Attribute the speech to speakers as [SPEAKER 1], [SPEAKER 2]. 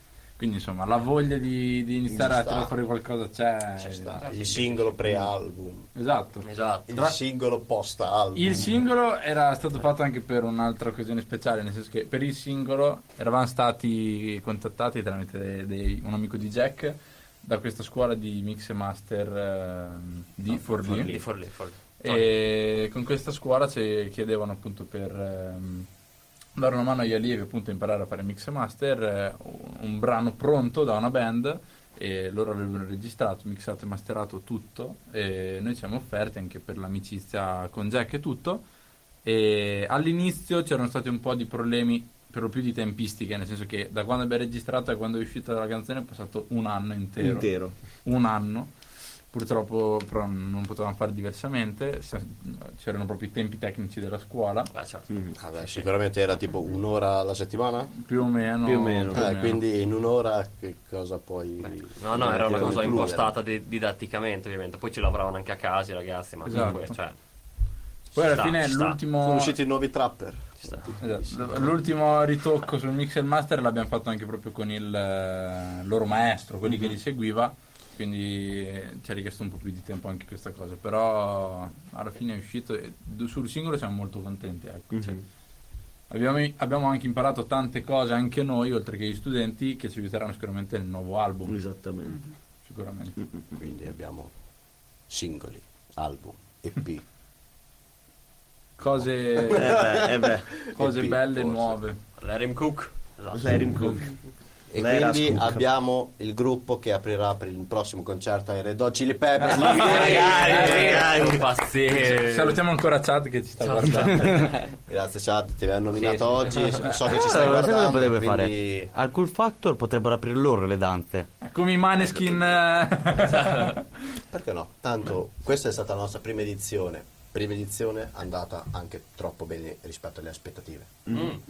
[SPEAKER 1] Quindi, insomma, la voglia di, di iniziare
[SPEAKER 2] Ci
[SPEAKER 1] a
[SPEAKER 2] sta.
[SPEAKER 1] tirare fuori qualcosa c'è.
[SPEAKER 2] Ci sta. Ah, Il singolo pre-album.
[SPEAKER 1] Esatto.
[SPEAKER 3] Esatto.
[SPEAKER 2] Il singolo post-album.
[SPEAKER 1] Il singolo era stato fatto anche per un'altra occasione speciale, nel senso che per il singolo eravamo stati contattati tramite de- de- un amico di Jack da questa scuola di mix e master ehm, di Forlì.
[SPEAKER 3] Lì, for lì, for lì.
[SPEAKER 1] E con questa scuola ci chiedevano appunto per ehm, dare una mano agli allievi appunto a imparare a fare mix e master eh, un- un brano pronto da una band e loro avevano registrato, mixato e masterato tutto e noi ci siamo offerti anche per l'amicizia con Jack e tutto e all'inizio c'erano stati un po' di problemi per lo più di tempistiche nel senso che da quando abbiamo registrato a quando è uscita la canzone è passato un anno
[SPEAKER 4] intero.
[SPEAKER 1] un anno. Purtroppo però non potevamo fare diversamente, sa- c'erano proprio i tempi tecnici della scuola,
[SPEAKER 3] Ah, certo.
[SPEAKER 2] Vabbè, sicuramente era tipo un'ora alla settimana.
[SPEAKER 1] più o meno.
[SPEAKER 4] Più o meno.
[SPEAKER 1] più o
[SPEAKER 2] Eh,
[SPEAKER 1] meno.
[SPEAKER 2] quindi in un'ora che cosa poi...
[SPEAKER 3] No, no, era una
[SPEAKER 2] Tirare
[SPEAKER 3] cosa
[SPEAKER 2] di più,
[SPEAKER 3] impostata di- didatticamente, ovviamente. Poi ci lavoravano anche a casa i ragazzi, ma
[SPEAKER 1] Esatto.
[SPEAKER 3] comunque, cioè,
[SPEAKER 1] Poi alla
[SPEAKER 3] sta,
[SPEAKER 1] fine
[SPEAKER 3] sta.
[SPEAKER 2] era.
[SPEAKER 1] l'ultimo,
[SPEAKER 2] Sono usciti i nuovi trapper.
[SPEAKER 3] ci sta.
[SPEAKER 1] esatto, l'ultimo ritocco sul mix e master l'abbiamo fatto anche proprio con il eh, loro maestro, quelli
[SPEAKER 2] Mhm.
[SPEAKER 1] che li seguiva, quindi eh, ci ha richiesto un po' più di tempo anche questa cosa, però alla fine è uscito e d- sul singolo siamo molto contenti. ecco, cioè,
[SPEAKER 2] Mhm.
[SPEAKER 1] Abbiamo, abbiamo anche imparato tante cose anche noi, oltre che gli studenti, che ci aiuteranno sicuramente nel nuovo album.
[SPEAKER 4] Esattamente.
[SPEAKER 1] Sicuramente.
[SPEAKER 2] Quindi abbiamo singoli, album, EP.
[SPEAKER 1] Cose,
[SPEAKER 4] beh, eh beh.
[SPEAKER 1] cose
[SPEAKER 2] EP,
[SPEAKER 1] belle,
[SPEAKER 2] forse.
[SPEAKER 1] nuove.
[SPEAKER 3] L'Arim Cook. Esatto.
[SPEAKER 4] Larry Cook.
[SPEAKER 2] E
[SPEAKER 4] Lei era
[SPEAKER 2] quindi
[SPEAKER 4] scusa.
[SPEAKER 2] abbiamo il gruppo che aprirà per il prossimo concerto ai Red Hot Chili Peppers.
[SPEAKER 3] Magari, magari.
[SPEAKER 1] Salutiamo ancora Chad che ci sta guardando.
[SPEAKER 2] Grazie Chad, ti abbiamo nominato
[SPEAKER 3] Sì, sì.
[SPEAKER 2] oggi. So che ci
[SPEAKER 5] Sai cosa
[SPEAKER 2] stai guardando.
[SPEAKER 5] potrebbe
[SPEAKER 2] quindi...
[SPEAKER 5] fare? Al Cool Factor potrebbero aprire loro le danze.
[SPEAKER 1] Come i Maneskin. eh.
[SPEAKER 2] Perché no? Tanto questa è stata la nostra prima edizione. Prima edizione andata anche troppo bene rispetto alle aspettative.